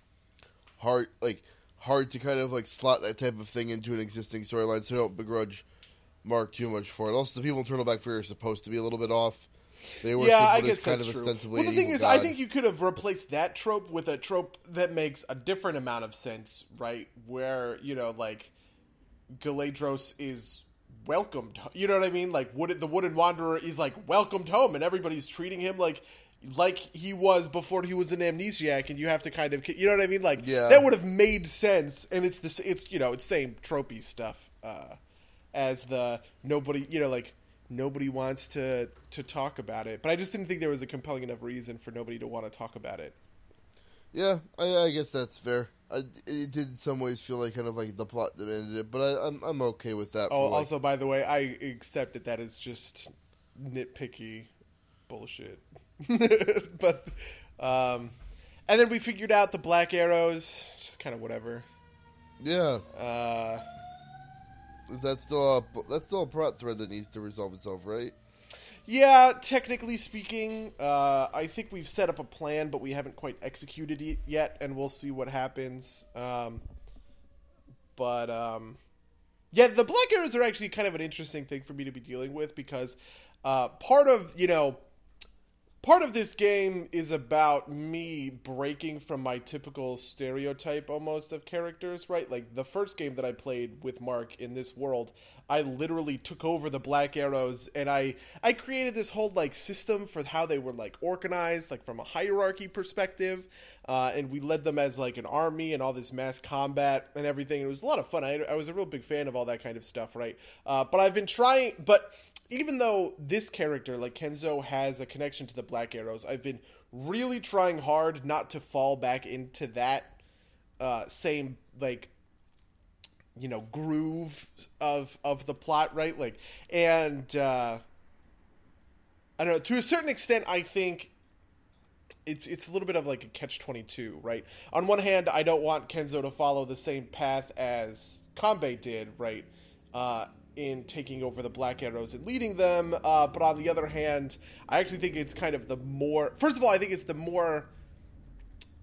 hard, like hard to kind of like slot that type of thing into an existing storyline. So don't begrudge Mark too much for it. Also, the people in Turtleback Ferry are supposed to be a little bit off. They were yeah, I guess kind that's of true. ostensibly. Well, the thing is, I think you could have replaced that trope with a trope that makes a different amount of sense, right? Where you know, like Galadros is welcomed. You know what I mean? Like, wood, the Wooden Wanderer is like welcomed home, and everybody's treating him like like he was before he was an amnesiac, and you have to kind of, you know what I mean? Like, Yeah. that would have made sense, and it's this, it's you know, it's same tropey stuff uh, as the nobody, you know, like nobody wants to to talk about it. But I just didn't think there was a compelling enough reason for nobody to want to talk about it. Yeah, I, I guess that's fair. I, it did in some ways feel like kind of like the plot demanded it, but I, I'm I'm okay with that. Oh, like, also, by the way, I accept that that is just nitpicky bullshit. but, um, and then we figured out the black arrows, just kind of whatever. yeah, Uh, is that still a that's still a plot thread that needs to resolve itself, right? yeah, technically speaking, uh, I think we've set up a plan, but we haven't quite executed it yet, and we'll see what happens. Um, but um, yeah, the black arrows are actually kind of an interesting thing for me to be dealing with because uh, part of you know part of this game is about me breaking from my typical stereotype almost of characters, right? Like the first game that I played with Mark in this world, I literally took over the Black Arrows and I I created this whole like system for how they were like organized, like from a hierarchy perspective. Uh, and we led them as like an army and all this mass combat and everything. It was a lot of fun. I, I was a real big fan of all that kind of stuff, right? Uh, but I've been trying, but even though this character, like Kenzo, has a connection to the Black Arrows, I've been really trying hard not to fall back into that uh, same like you know groove of of the plot, right? Like, and uh, I don't know. To a certain extent, I think it's it's a little bit of like a catch twenty two, right? On one hand, I don't want Kenzo to follow the same path as Kanbei did, right? Uh, in taking over the Black Arrows and leading them, uh, but on the other hand, I actually think it's kind of the more. First of all, I think it's the more.